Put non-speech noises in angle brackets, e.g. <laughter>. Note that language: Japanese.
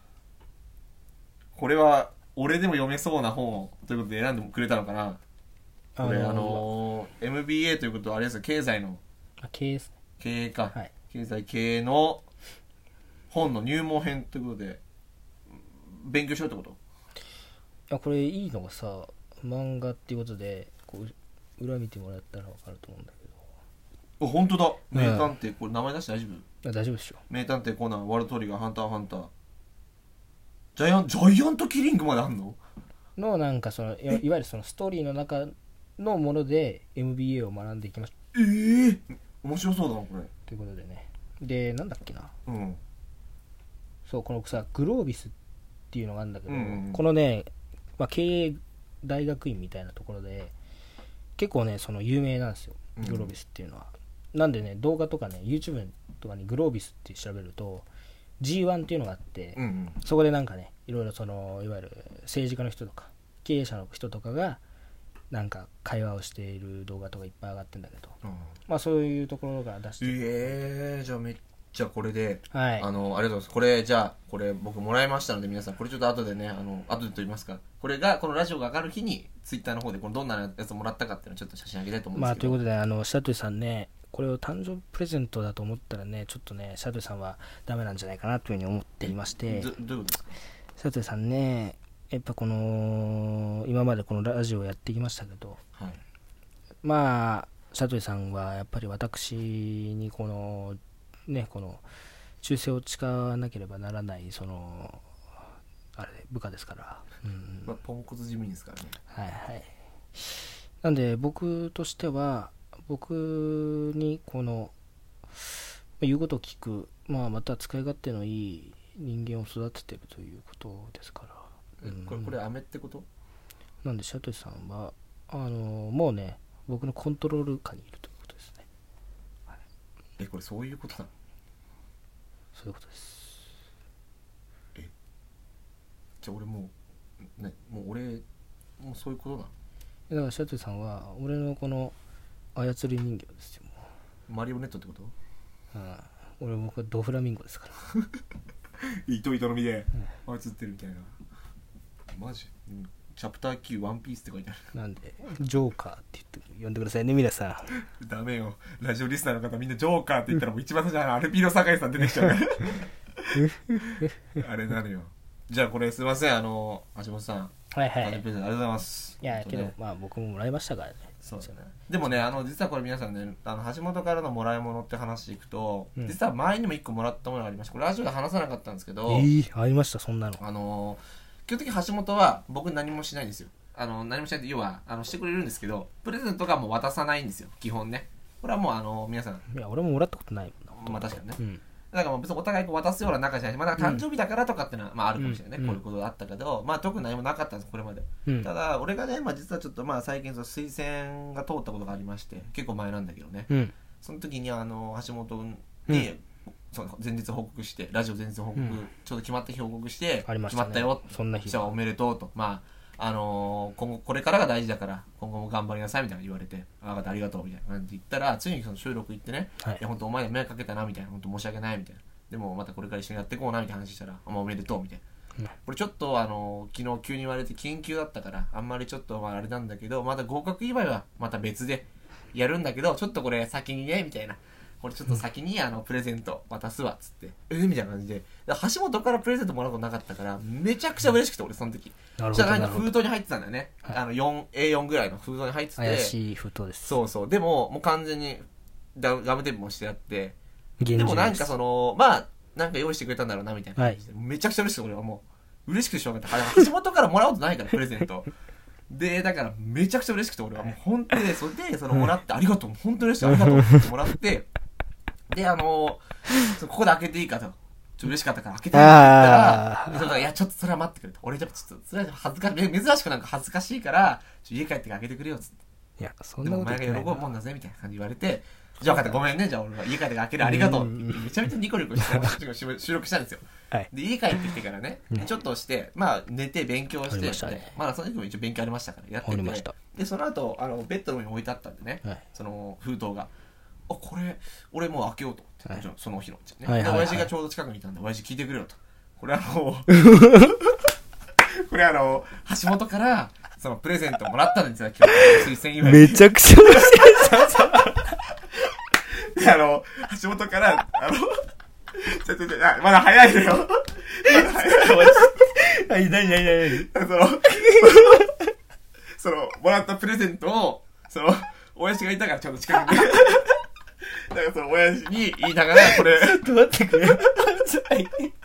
これは俺でも読めそうな本をということで選んでくれたのかなこれあのー MBA ということはあれですよ経済のーあ経営ですね経営か、はい経済経営の本の入門編ということで勉強しようってことあこれいいのがさ、漫画っていうことで、こう、裏見てもらったらわかると思うんだけあ本当だ名探偵、これ名前出して大丈夫ど。あ大丈夫でしょ。名探偵コナンワールドトリガーハンターハンタージャイアンジャイアントキリングまであんのの、なんかその、いわいわゆるそのストーリーの中のもので、MBA を学んでいきましょええ面白そうだなこうということでね。で、なんだっけな。れうんそう、このさ、グロービスっていうのがあるんだけど、うんうんうんこのね、まあ、経営大学院みたいなところで、結構ね、その有名なんですよ、うんグロービスっていうのは。なんでね、動画とかね、YouTube とかにグロービスって調べると、G1 っていうのがあって、うんうんそこでなんかね、いろいろその、いわゆる政治家の人とか、経営者の人とかが、なんか会話をしている動画とかいっぱい上がってんだけど、うんまあそういうところが出してる、ええじゃあめっちゃこれで、はいあ。のありがとうございますこれじゃあこれ僕もらいましたので皆さんこれちょっと後でねあの後でと言いますかこれがこのラジオが上がる日にツイッターの方でこのどんなやつもらったかっていうのをちょっと写真あげたいと思うんでますあけといど、うことで、あの、シャトゥさんね、これを誕生日プレゼントだと思ったらね、ちょっとね、シャトゥさんはダメなんじゃないかなというふうに思っていまして、シどどういうことですかャトゥさんね、やっぱこの、今までこのラジオをやってきましたけど、はいまあ、シャトゥさんはやっぱり私にこの、ね、この、忠誠を誓わなければならない、その、あれ、部下ですから、うん、まあ、ポンコツ事務員ですからねはいはい。なんで僕としては、僕にこの、まあ言うことを聞く、まあ、また使い勝手のいい人間を育ててるということですから、うんこれこれアメってことなんでシャトシさんは、あのもうね、僕のコントロール下にいるということですね。えこれそういうことなのそういうことです。じゃあ俺もうねもう俺もうそういうことなのだからシャトシさんは、俺のこの操り人形ですよ、もうマリオネットってことうん、俺僕はドフラミンゴですから糸糸の実で映ってるみたいなマジ、うん、チャプター9ワンピースって書いてあるなんでジョーカーって言って呼んでくださいね皆 <laughs> さダメよラジオリスナーの方みんなジョーカーって言ったらもう一番最初にあのアルピーの酒井さん出てきちゃうから <laughs> あれなるよじゃあこれすいませんあの橋本さん、んはいは誕生日いプレゼントありがとうございますいや本当けねどまあ僕ももらいましたからねそうですねでもねあの実はこれ皆さんねあの橋本からのもらい物って話いくと、うん実は前にも一個もらったものがありましたこれラジオで話さなかったんですけえど、ー、ありましたそんなのあのー基本的に橋本は僕何もしないんですよあの何もしないって要はあのしてくれるんですけどプレゼントがもう渡さないんですよ基本ねこれはもうあの皆さんいや俺ももらったことないもんなまあ確かにねうんだからもう別にお互いこう渡すような仲じゃないし、まあ、だから誕生日だからとかってのは、まあ、あるかもしれないね、うんこういうことがあったけど、まあ、特に何もなかったんですこれまで、うんただ俺がね、まあ、実はちょっとまあ最近その推薦が通ったことがありまして結構前なんだけどねうんその時にあの橋本に、その前日報告してラジオ前日報告、うんちょうど決まった日報告してありまし決たねまったよそんな日じゃあおめでとうとまああのー今後これからが大事だから今後も頑張りなさいみたいなの言われてあ分かったありがとうみたいな感じで言ったらついにその収録行ってね、はいいや本当お前に迷惑かけたなみたいな本当申し訳ないみたいなでもまたこれから一緒にやっていこうなみたいな話したらお前おめでとうみたいうんな俺ちょっとあのー昨日急に言われて緊急だったからあんまりちょっとまああれなんだけどまた合格祝いはまた別でやるんだけどちょっとこれ先にねみたいなこれちょっと先にあのプレゼント渡すわっつってえみたいな感じでで橋本からプレゼントもらうことなかったからめちゃくちゃ嬉しくて俺その時なるほじどゃななんかるほ封ど筒に入ってたんだよね、はいあの 4- A4 ぐらいの封筒に入ってて怪しい封筒ですそうそうでももう完全にダガムテープもしてあって現でも状なんでかすそのまあなんか用意してくれたんだろうなみたいな感じで、めちゃくちゃ嬉しくて俺はもう嬉しくてしょうがないあの橋本からもらうことないからプレゼントでだからめちゃくちゃ嬉しくて俺はもう本当にそれでそのもらってありがとう本当に嬉しいありがとうってもらってであのそのここで開けていいかと。ちょっと嬉しかったから開けていいかって言ったらでその人が、いや、ちょっとそれは待ってくれと。俺、ちょっと、それは恥ずかしい、珍しくなんか恥ずかしいから、ちょ家帰って開けてくれよ、つって。いやそんでなもこおと言前ってないが喜ぶなもんだぜみたいな感じで言われて、じゃあ分かった、ごめんね、じゃあ俺は家帰って開ける、ありがとうって言って、めちゃめちゃニコニコして、収録したんですよ。はいで、家帰ってきてからね、ちょっとして、まあ寝て勉強あしりましたて、ねまだその時も一応勉強ありましたから、やってありましてた、で、その後、あのベッドの上に置いてあったんでねはい、その封筒が。あ、これ、俺もう開けようと思はっいて、その日のうちにはいね。で、はいはい親父がちょうど近くにいたんで、親父聞いてくれよと。これあ <laughs> の、これあの、橋本から、そのプレゼントもらったんですよ、今日。推薦祝いでめちゃくちゃ面白い <laughs> で <laughs> あの、橋本から、あの、ちょちょちょ、あまだ早いのよ。まだ早い <laughs> のよ。はい何何 <laughs> 何その、その、もらったプレゼントを、その、親父がいたからちょっと近くに。だ <laughs> からその、親父に言いながら、これ、何ちょっと待ってくれ